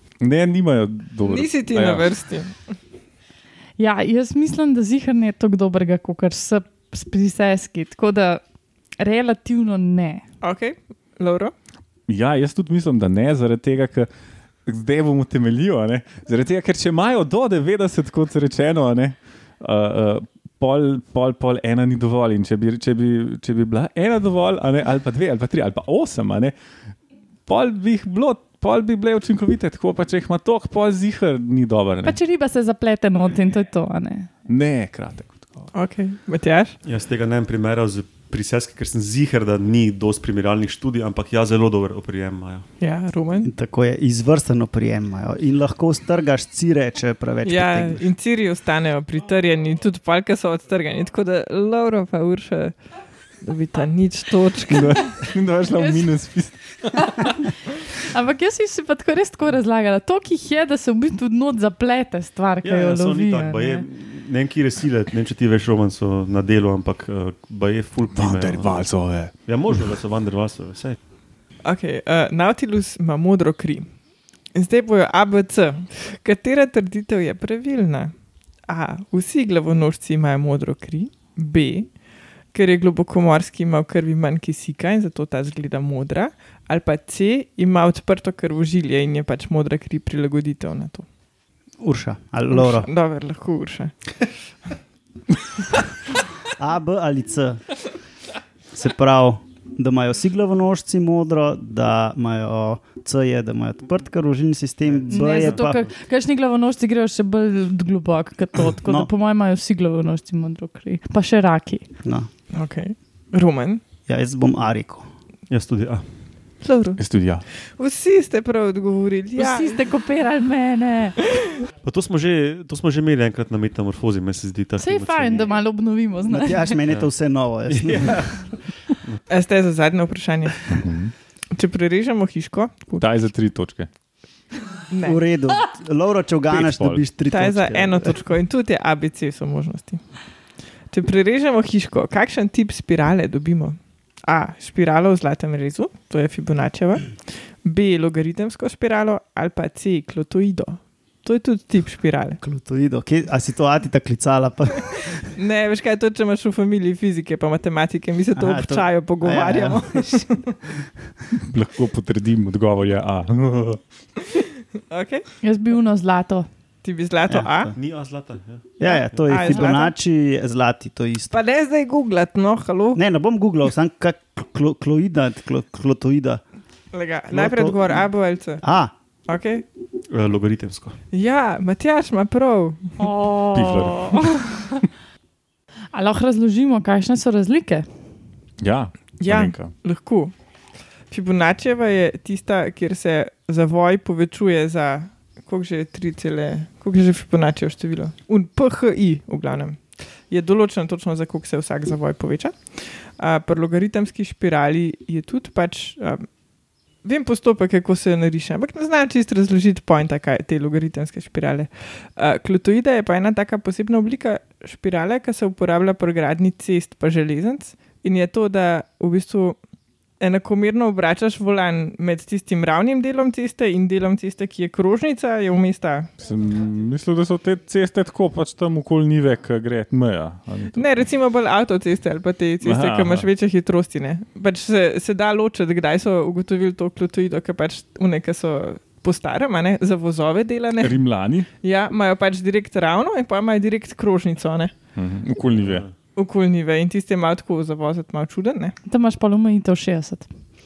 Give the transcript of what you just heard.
Ne, nimajo dobro. Nisi ti A ja. na vrsti. Ja, jaz mislim, da zihar ne je tako dobrega, kot s s priseski. Tako da relativno ne. Ok, Lauro. Ja, jaz tudi mislim, da ne, zaradi tega, ker zdaj bomo temeljili. a ne. Zaradi tega, ker če imajo do 90, kot rečeno, a ne, uh, uh, pol, pol, pol ena ni dovolj. In če bi, če bi, če bi bila ena dovolj, a ne, ali pa dve, ali pa tri, ali pa osem, a ne, pol bi jih bilo. Pol bi bile učinkovite, tako pa če jih ima toliko, pol zihar ni dobro. Pa Ne, če riba se zaplete not in to je to. a ne. ne kratek. odgovor. Ok, Matjaš. Jaz tega ne bi primerjal z priseski, ker sem zihar, da ni dosti primerjalnih študij, ampak ja, zelo dobro oprijem imajo. Ja, Roman. In tako je izvrstno prijemajo in lahko strgaš cire, če preveč. Ja, potegneš. in ciri ostanejo pritrjeni, tudi palke so odtrgani. Tako da Laura pa Urša dobita nič točk. In da je šla v minus. pis- Ampak jaz sem si pa tako res tako razlagala. To, ki jih je, da se v bistvu not zaplete stvar, ki Ja, jo ja, so lovi. ni a tako, baje, ne. ne vem, kje resile, ne vem, če ti veš, Roman so na delu, ampak eh, baje full primejo. Vandervalsove. Ja, možno, da so vandervalsove, vse. Okay, uh, Nautilus ima modro kri. In zdaj bojo ABC. Katera trditev je pravilna? A. Vsi glavonožci imajo modro kri. B. Ker je globokomorski, ima v krvi manj kisika in zato ta zgleda modra. Ali pa C. Ima odprto krvožilje in je pač modra kri prilagoditev na to. Urša ali Loro. Urša, Dobro, lahko urša. A, B ali C. Se pravi, da imajo vsi glavonožci modro, da imajo C, je, da imajo odprt karožni sistem, B Ne, je zato, pa. ker kakšni glavonožci grejo še bolj globoko, kot to. Tako no. da, No. po mojem, imajo vsi glavonožci modro kri, pa še raki. No. Okay. Roman. Ja, jaz bom Ariko. Jaz tudi. A. Dobro. Jaz tudi ja. Vsi ste prav odgovorili. Ja. Ja. Vsi ste kopirali mene. Ja, Pa To, smo že, to smo že imeli enkrat na metamorfozi, meni se zdi ta. Vse je fajn, da malo obnovimo. znaš. Matjaž, meni Ja. je to vse novo. jaz ne- A ste za zadnje vprašanje? Mhm. Če prerežemo hiško, Daj za tri točke. ne. V redu. Lauro, če uganeš, Pet pol. dobiš tri Ta je za točke. eno točko in tudi je ABC so možnosti. Če prerežemo hiško, kakšen tip spirale dobimo? A. Spiralo v zlatem rezu, to je Fibonacciva, B. Logaritemsko spiralo ali pa C. Klotoido. To je tudi tip spirale. Klutoido. Kje, a si to Atita klicala? Pa, Ne, veš kaj, to če imaš v familiji fizike pa matematike, mi se to Aha, to- občajo, pogovarjamo. Ja, ja. Lahko potrdim, odgovor je A. Okay. Jaz bi uno zlato. Ti bi zlato Ja, A, to. Ni A zlata. Ja. Ja, ja, to A, je je Fibonacci, zlati, to je isto. pa ne zdaj googlati, no, halo. Ne, ne bom googlal, sem kak klo, kloida, klo, klotoida. Lega, No, najprej to- odgovor A, B ali C. A, Okay. Eh, Logaritemsko. Ja, Matjaž ima prav. Pifler. A lahko razložimo, kakšne so razlike? Ja, Ja. Alenka. Lahko. Fibonacciva je tista, kjer se zavoj povečuje za, koliko že je 3, cele- koliko je že Fibonaccijev število. Un PHI, v glavnem. Je določeno točno, za koliko se vsak zavoj poveča. A, pri logaritemski špirali je tudi pač. A, Vem postopek, kako se jo nariše, ampak ne znam čist razložiti pojma te logaritemske špirale. Uh, Klotoida je pa ena taka posebna oblika špirale, ki se uporablja pri gradnji cest pa železnic, In je to, da v bistvu enakomerno obračaš volan med tistim ravnim delom ceste in delom ceste, ki je krožnica, je vmes ta. Sem mislil, da so te ceste tako, pač tam okoli nive, ki gre meja. a ni to? Ne, recimo bolj avtoceste ali pa te ceste, Aha, ki imaš aha. večje hitrosti. Ne. Pač se, se da ločiti, kdaj so ugotovili to klotoido, ker pač uneke so. Po starem, a ne, za vozove delane. Rimljani, Ja, imajo pač direkt ravno, in pa imajo direkt krožnico, a ne, mhm, okoli nive. okoljnive. In tiste malo tako zavoziti, malo čuden, ne. Tam imaš pa lomejitev 60.